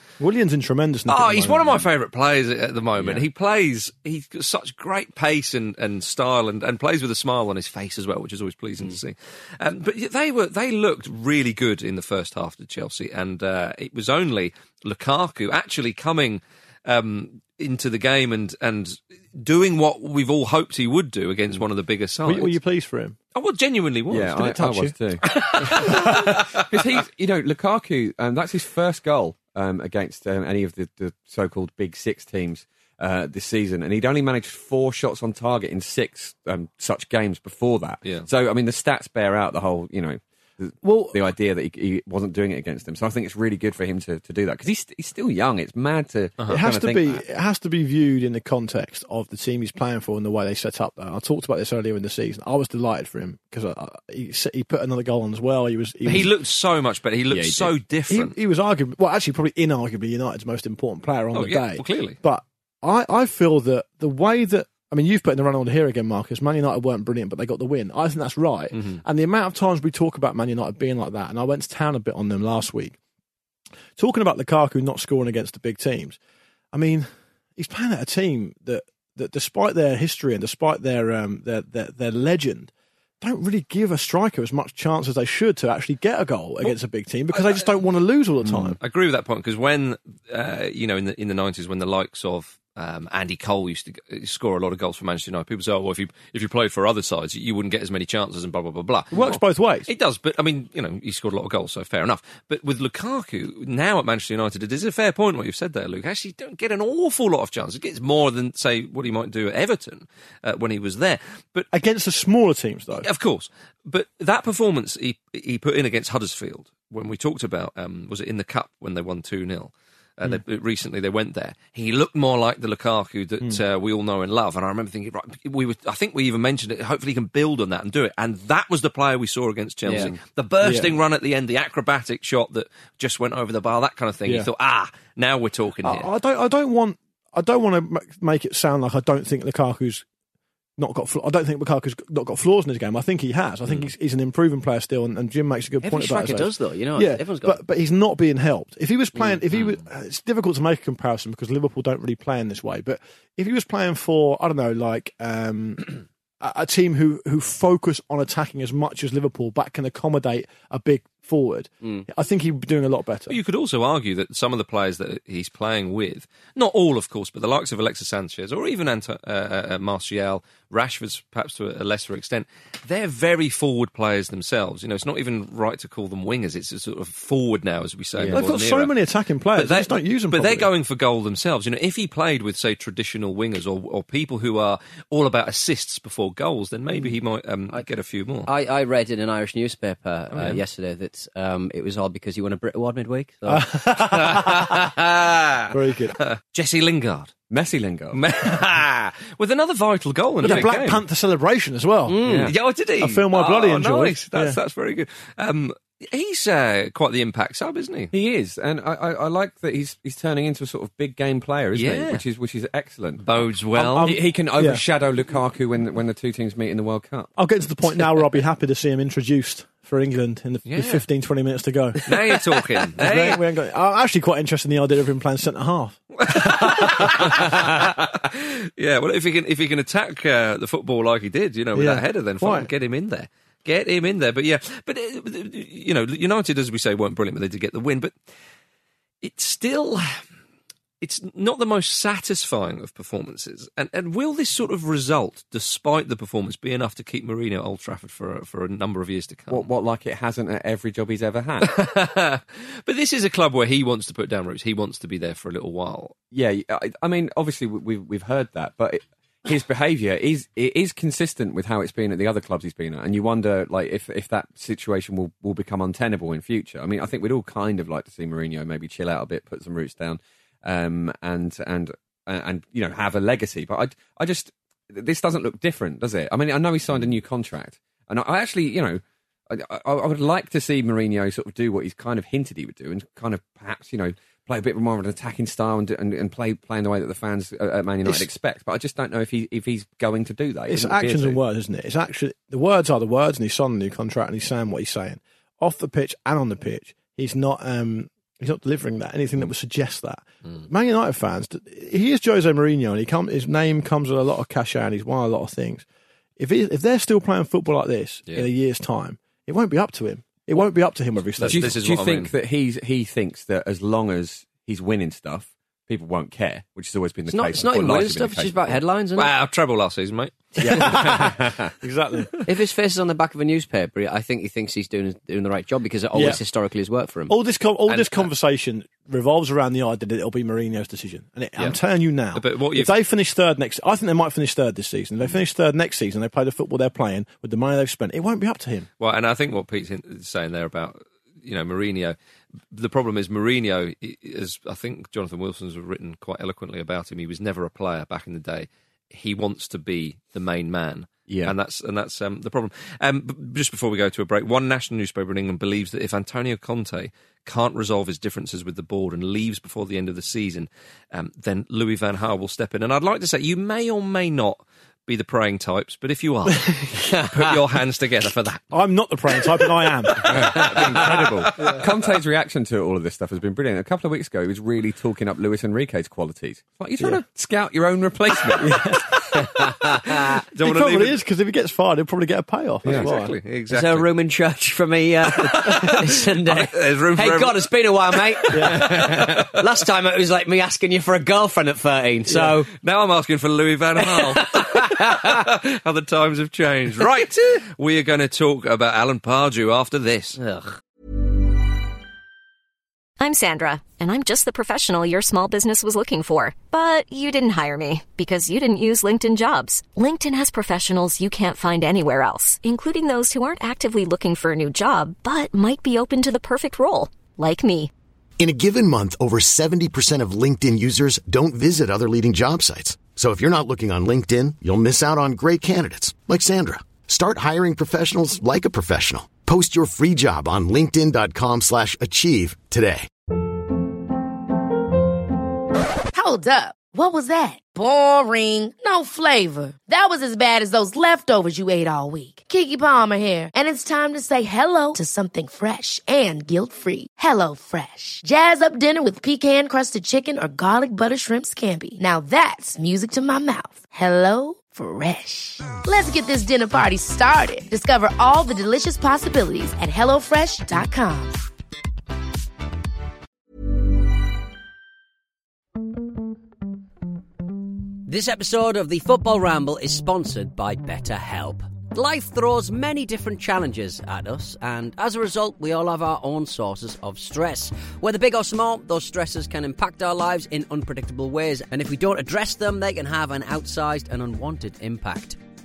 Williams in tremendous. nick Oh, at the he's one of my favourite players at the moment. He plays, he's got such great pace and, and style and, and plays with a smile on his face as well, which is always pleasing to see. Um, but they were, they looked really good in the first half to Chelsea and uh, it was only Lukaku actually coming um, into the game and, and doing what we've all hoped he would do against one of the bigger Were, sides. you- were you pleased for him? Oh, well, genuinely was. Yeah, Did I, it touch I was you? too. Because he's, you know, Lukaku, um, that's his first goal um, against um, any of the, the so-called big six teams uh, this season, and he'd only managed four shots on target in six um, such games before that. Yeah. So, I mean, the stats bear out the whole, you know, Well- the idea that he, he wasn't doing it against them. So, I think it's really good for him to, to do that because he's he's still young. It's mad to. Uh-huh. It has to be. that. It has to be viewed in the context of the team he's playing for and the way they set up. Though I talked about this earlier in the season. I was delighted for him because he he put another goal on as well. He was he, He looked so much better. He looked Yeah, he so did. he, different. he was arguably well, actually probably inarguably United's most important player on Oh, the yeah, day. well, clearly. But I I feel that the way that I mean, you've put in the run on here again, Marcus. Man United weren't brilliant, but they got the win. I think that's right. Mm-hmm. And the amount of times we talk about Man United being like that, and I went to town a bit on them last week, talking about Lukaku not scoring against the big teams. I mean, he's playing at a team that, that despite their history and despite their, um, their, their, their legend, don't really give a striker as much chance as they should to actually get a goal against a big team because they just don't want to lose all the time. I agree with that point because when uh, you know in the in the nineties when the likes of um, Andy Cole used to score a lot of goals for Manchester United, people say, "Oh, well, if you if you played for other sides, you wouldn't get as many chances," and blah blah blah blah. It works both ways. It does, but I mean, you know, he scored a lot of goals, so fair enough. But with Lukaku now at Manchester United, it is a fair point what you've said there, Luke. Actually, don't get an awful lot of chances. It gets more than say what he might do at Everton uh, when he was there. But Against the smaller teams, though. of course, but that performance he he put in against Huddersfield when we talked about um, was it in the cup when they won two 0 uh, Hmm. they, recently they went there. He looked more like the Lukaku that Hmm. uh, we all know and love. And I remember thinking, right, we were. I think we even mentioned it. Hopefully, he can build on that and do it. And that was the player we saw against Chelsea. Yeah. The bursting run at the end, the acrobatic shot that just went over the bar, that kind of thing. You Yeah. thought, ah, now we're talking here. I, I don't. I don't want. I don't want to make it sound like I don't think Lukaku's not got. flaw- I don't think Lukaku's not got flaws in his game. I think he has. I think hmm. he's, he's an improving player still, and, and Jim makes a good Every point about striker it. does, though. You know, yeah, everyone's got. but but he's not being helped. If he was playing, if he hmm, was, hmm. it's difficult to make a comparison because Liverpool don't really play in this way. But if he was playing for, I don't know, like um, a, a team who who focus on attacking as much as Liverpool, but can accommodate a big forward, I think he'd be doing a lot better. But you could also argue that some of the players that he's playing with, not all, of course, but the likes of Alexis Sanchez or even Anto, uh, uh, Martial, Rashford's perhaps to a lesser extent. They're very forward players themselves. You know, it's not even right to call them wingers. It's a sort of forward now, as we say. in the They've got modern so era. many attacking players. They just don't use them. But they're going for goal themselves. You know, if he played with, say, traditional wingers or, or people who are all about assists before goals, then maybe he might um, get a few more. I, I read in an Irish newspaper uh, yeah. yesterday that um, it was all because he won a Brit Award midweek. So. Very good. Jesse Lingard. Messi Lingard. with another vital goal in a a big Black game. Panther celebration as well. Mm. Yeah. oh, did he? A film I bloody oh, enjoyed. Nice. That's, Yeah. that's very good. Um, he's uh, quite the impact sub, isn't he? He is, and I, I, I like that he's he's turning into a sort of big game player, isn't Yeah. he? Which is which is excellent. Bodes well. Um, he, he can overshadow Lukaku when when the two teams meet in the World Cup. I'll get to the point now where I'll be happy to see him introduced for England in the Yeah. 15, 20 minutes to go. now you're talking. We Hey. ain't- we got- I'm actually quite interested in the idea of him playing centre half. yeah, well, if he can if he can attack uh, the football like he did, you know, with Yeah. that header, then fine, Right. get him in there. Get him in there. But yeah, but uh, you know, United, as we say, weren't brilliant, but they did get the win. But it's still. It's not the most satisfying of performances, and and will this sort of result, despite the performance, be enough to keep Mourinho at Old Trafford for a, for a number of years to come? What what like it hasn't at every job he's ever had. but this is a club where he wants to put down roots. He wants to be there for a little while. yeah, I, I mean, obviously we- we've we've heard that, but. It, his behaviour is it is consistent with how it's been at the other clubs he's been at, and you wonder like if, if that situation will, will become untenable in future. I mean, I think we'd all kind of like to see Mourinho maybe chill out a bit, put some roots down, um, and and and you know have a legacy. But I I just this doesn't look different, does it? I mean, I know he signed a new contract, and I, actually you know. I, I I would like to see Mourinho sort of do what he's kind of hinted he would do, and kind of perhaps you know play a bit more of an attacking style and and, and play play in the way that the fans at Man United It's- expect. But I just don't know if he if he's going to do that. He It's actions and words, isn't it? It's actually the words are the words, and he's signed a new contract, and he's saying what he's saying off the pitch and on the pitch. He's not. Um, he's not delivering that anything that would suggest that. Man United fans, he is Jose Mourinho, and he come, his name comes with a lot of cachet, and he's won a lot of things. If he, if they're still playing football like this Yeah. in a year's time, it won't be up to him. It won't be up to him whether he stays. Do you, This is do you I think mean. that he's he thinks that as long as he's winning stuff, people won't care, which has always been the It's not, case. it's not or even largely winning stuff, it's just about headlines. Isn't it? Wow, treble last season, mate. exactly. If his face is on the back of a newspaper, I think he thinks he's doing doing the right job because it always Yeah. historically has worked for him. All this, co- all And- this uh, conversation revolves around the idea that it'll be Mourinho's decision. And it, Yeah. I'm telling you now, But what if they finish third next, I think they might finish third this season. If they finish third next season, they play the football they're playing with the money they've spent. It won't be up to him. Well, and I think what Pete's saying there about you know Mourinho, the problem is Mourinho is. I think Jonathan Wilson's written quite eloquently about him. He was never a player back in the day. He wants to be the main man. Yeah. and that's and that's um, the problem. Um, but just before we go to a break, one national newspaper in England believes that if Antonio Conte can't resolve his differences with the board and leaves before the end of the season, um, then Louis Van Gaal will step in. And I'd like to say you may or may not be the praying types, but if you are, put your hands together for that. I'm not the praying type, and I am. incredible. Conte's reaction to all of this stuff has been brilliant. A couple of weeks ago, he was really talking up Luis Enrique's qualities. Like, you're trying to scout your own replacement. he Don't wanna probably leave it- is because if he gets fired, he'll probably get a payoff. That's Yeah. why. Exactly, Is exactly. there a room in church for me uh, this Sunday? There's room hey, every- God, it's been a while, mate. Last time it was like me asking you for a girlfriend at 13. So, Now I'm asking for Louis Van Gaal. How the times have changed. Right, we are going to talk about Alan Pardew after this. ugh. I'm Sandra, and I'm just the professional your small business was looking for. But you didn't hire me because you didn't use LinkedIn jobs. LinkedIn has professionals you can't find anywhere else, including those who aren't actively looking for a new job but might be open to the perfect role, like me. In a given month, over 70% of LinkedIn users don't visit other leading job sites. So if you're not looking on LinkedIn, you'll miss out on great candidates like Sandra. Start hiring professionals like a professional. Post your free job on linkedin.com slash achieve today. Hold up. What was that? Boring. No flavor. That was as bad as those leftovers you ate all week. Keke Palmer here, and it's time to say hello to something fresh and guilt-free. Hello Fresh. Jazz up dinner with pecan-crusted chicken or garlic butter shrimp scampi. Now that's music to my mouth. Hello Fresh. Let's get this dinner party started. Discover all the delicious possibilities at hellofresh.com. This episode of the Football Ramble is sponsored by BetterHelp. Life throws many different challenges at us, and as a result, we all have our own sources of stress. Whether big or small, those stresses can impact our lives in unpredictable ways, and if we don't address them, they can have an outsized and unwanted impact.